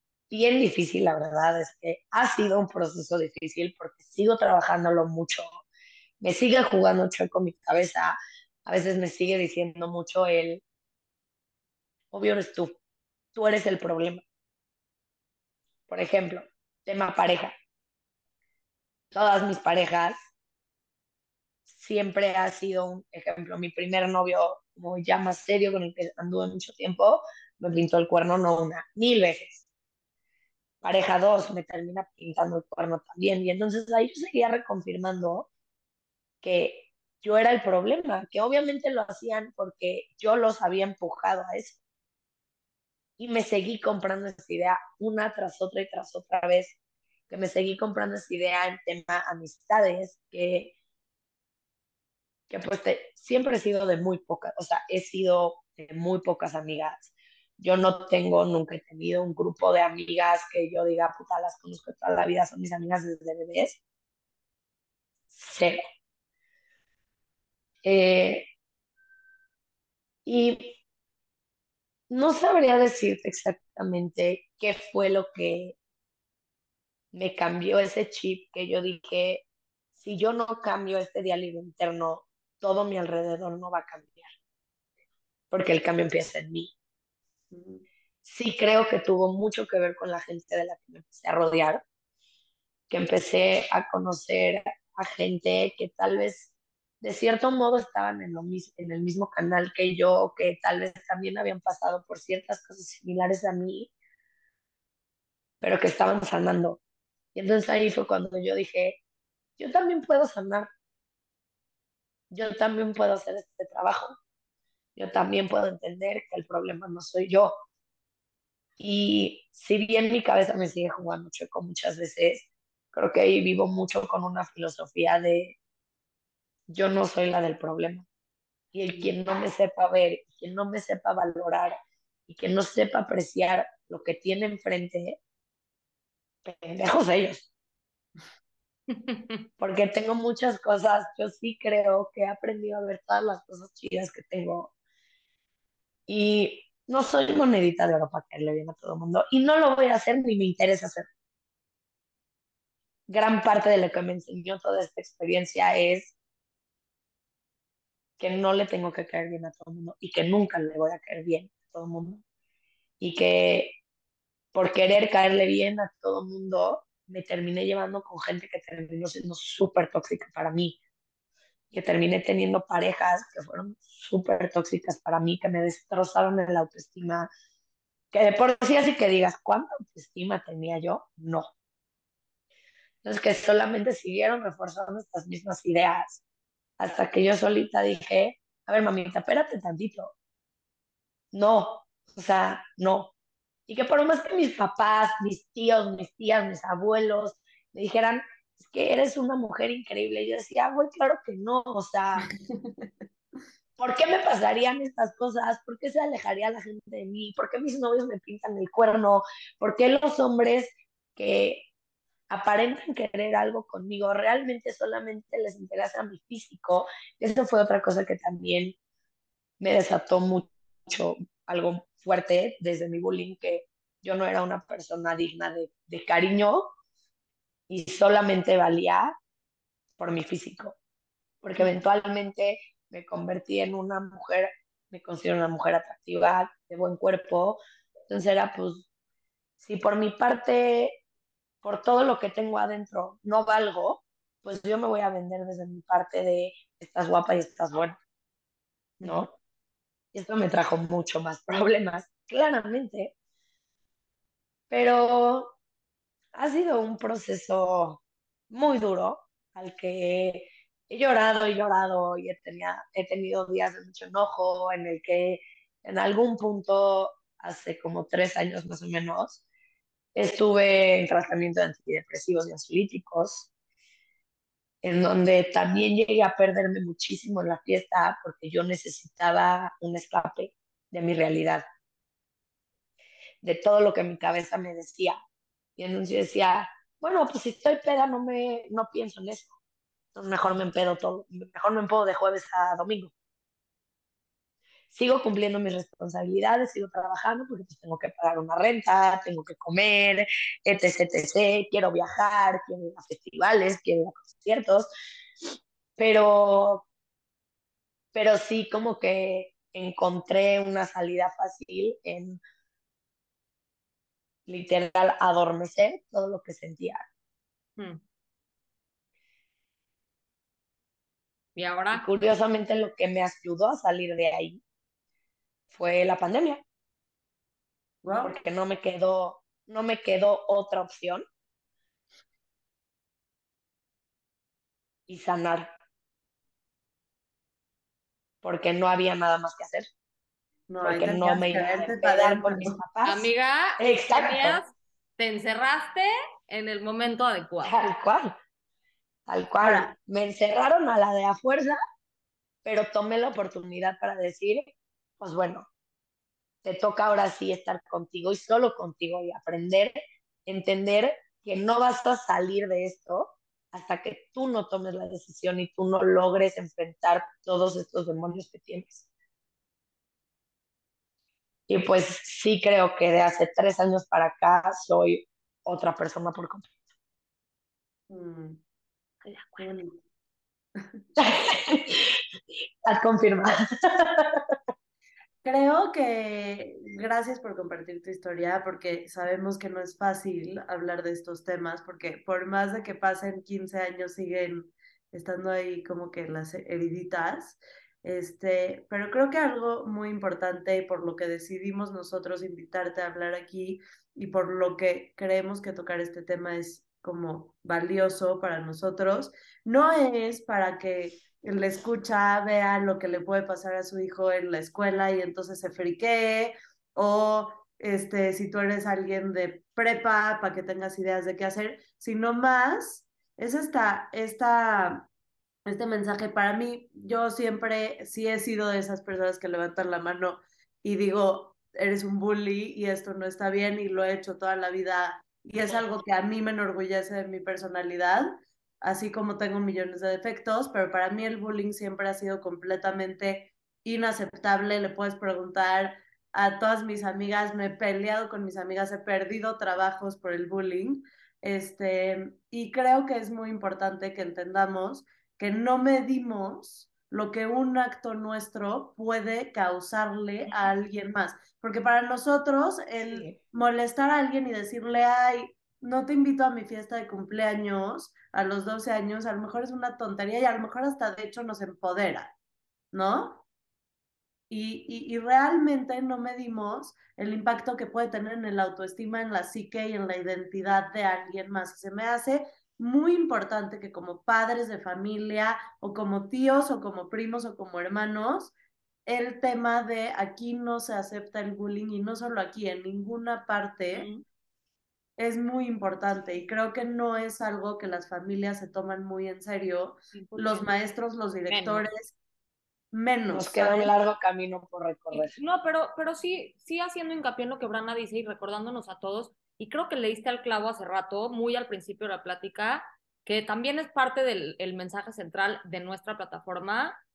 bien difícil, la verdad, es que ha sido un proceso difícil porque sigo trabajándolo mucho, me sigue jugando chueco mi cabeza, a veces me sigue diciendo mucho el, obvio eres tú, tú eres el problema. Por ejemplo, tema pareja. Todas mis parejas siempre ha sido un ejemplo. Mi primer novio como ya más serio, con el que anduve mucho tiempo, me pintó el cuerno no una, mil veces. Pareja dos, me termina pintando el cuerno también. Y entonces ahí yo seguía reconfirmando que yo era el problema, que obviamente lo hacían porque yo los había empujado a eso. Y me seguí comprando esa idea una tras otra y tras otra vez, que me seguí comprando esa idea en tema amistades, que, que pues siempre he sido de muy pocas, o sea, he sido de muy pocas amigas. Yo no tengo, nunca he tenido un grupo de amigas que yo diga, puta, las conozco toda la vida, son mis amigas desde bebés. Cero. Eh, y no sabría decirte exactamente qué fue lo que me cambió ese chip que yo dije, si yo no cambio este diálogo interno, todo mi alrededor no va a cambiar, porque el cambio empieza en mí. Sí creo que tuvo mucho que ver con la gente de la que me empecé a rodear, que empecé a conocer a gente que tal vez de cierto modo estaban en, lo en el mismo canal que yo, que tal vez también habían pasado por ciertas cosas similares a mí, pero que estaban sanando. Y entonces ahí fue cuando yo dije, yo también puedo sanar, yo también puedo hacer este trabajo, yo también puedo entender que el problema no soy yo. Y si bien mi cabeza me sigue jugando chueco muchas veces, creo que ahí vivo mucho con una filosofía de yo no soy la del problema. Y el quien no me sepa ver, quien no me sepa valorar y quien no sepa apreciar lo que tiene enfrente, pendejos ellos. Porque tengo muchas cosas, yo sí creo que he aprendido a ver todas las cosas chidas que tengo. Y no soy monedita de oro para caerle bien a todo el mundo. Y no lo voy a hacer ni me interesa hacer. Gran parte de lo que me enseñó toda esta experiencia es que no le tengo que caer bien a todo el mundo y que nunca le voy a caer bien a todo el mundo. Y que por querer caerle bien a todo el mundo, me terminé llevando con gente que terminó siendo súper tóxica para mí. Que terminé teniendo parejas que fueron súper tóxicas para mí, que me destrozaron la autoestima. Que de por sí así que digas, ¿cuánta autoestima tenía yo? No. Entonces que solamente siguieron reforzando estas mismas ideas hasta que yo solita dije, a ver, mamita, espérate tantito. No, o sea, no. Y que por más que mis papás, mis tíos, mis tías, mis abuelos me dijeran, es que eres una mujer increíble, yo decía, güey, claro que no, o sea, ¿por qué me pasarían estas cosas? ¿Por qué se alejaría la gente de mí? ¿Por qué mis novios me pintan el cuerno? ¿Por qué los hombres que aparentan querer algo conmigo, realmente solamente les interesa mi físico. Eso fue otra cosa que también me desató mucho, algo fuerte desde mi bullying, que yo no era una persona digna de, de cariño y solamente valía por mi físico, porque eventualmente me convertí en una mujer, me considero una mujer atractiva, de buen cuerpo, entonces era pues, si por mi parte por todo lo que tengo adentro no valgo, pues yo me voy a vender desde mi parte de estás guapa y estás buena, ¿no? Y esto me trajo mucho más problemas, claramente, pero ha sido un proceso muy duro al que he llorado y llorado y he, tenido días de mucho enojo en el que en algún punto, hace como tres años más o menos, Estuve en tratamiento de antidepresivos y ansiolíticos, en donde también llegué a perderme muchísimo en la fiesta porque yo necesitaba un escape de mi realidad, de todo lo que mi cabeza me decía. Y entonces yo decía, bueno, pues si estoy peda no, me, no pienso en eso. Entonces mejor me empedo todo, mejor me empedo de jueves a domingo sigo cumpliendo mis responsabilidades, sigo trabajando porque pues, tengo que pagar una renta, tengo que comer, etc, etc, quiero viajar, quiero ir a festivales, quiero ir a conciertos, pero, pero sí como que encontré una salida fácil en literal adormecer todo lo que sentía. Hmm. Y Y ahora, curiosamente lo que me ayudó a salir de ahí fue la pandemia, Wow. porque no me quedó, no me quedó otra opción y sanar, porque no había nada más que hacer, No, porque no me iba a con mis papás. amiga, Exacto. tenías- te encerraste en el momento adecuado. Tal cual, tal cual. Ahora- Me encerraron a la de a fuerza, pero tomé la oportunidad para decir, pues bueno, te toca ahora sí estar contigo y solo contigo y aprender, entender que no vas a salir de esto hasta que tú no tomes la decisión y tú no logres enfrentar todos estos demonios que tienes. Y pues sí creo que de hace tres años para acá soy otra persona por completo. Mm, qué bonito. Estás confirmada. Creo que gracias por compartir tu historia, porque sabemos que no es fácil hablar de estos temas, porque por más de que pasen 15 años siguen estando ahí como que las heriditas. Este, pero creo que algo muy importante y por lo que decidimos nosotros invitarte a hablar aquí y por lo que creemos que tocar este tema es como valioso para nosotros, no es para que le escucha, vea lo que le puede pasar a su hijo en la escuela y entonces se friquee, o este, si tú eres alguien de prepa, para que tengas ideas de qué hacer, sino más, es esta, esta, este mensaje para mí, yo siempre sí he sido de esas personas que levantan la mano y digo, eres un bully y esto no está bien y lo he hecho toda la vida y es algo que a mí me enorgullece de mi personalidad así como tengo millones de defectos, pero para mí el bullying siempre ha sido completamente inaceptable. Le puedes preguntar a todas mis amigas, me he peleado con mis amigas, he perdido trabajos por el bullying. Este, y creo que es muy importante que entendamos que no medimos lo que un acto nuestro puede causarle a alguien más. Porque para nosotros el molestar a alguien y decirle, ay, no te invito a mi fiesta de cumpleaños a los 12 años, a lo mejor es una tontería y a lo mejor hasta de hecho nos empodera, ¿no? Y, y, y realmente no medimos el impacto que puede tener en el autoestima, en la psique y en la identidad de alguien más. Y se me hace muy importante que como padres de familia o como tíos o como primos o como hermanos, el tema de aquí no se acepta el bullying y no solo aquí, en ninguna parte es muy importante y creo que no es algo que las familias se toman muy en serio, los maestros, los directores, menos. Nos queda un largo camino por recorrer. No, pero, pero sí, sí haciendo hincapié en lo que Brana dice y recordándonos a todos, y creo que leíste al clavo hace rato, muy al principio de la plática, que también es parte del el mensaje central de nuestra plataforma,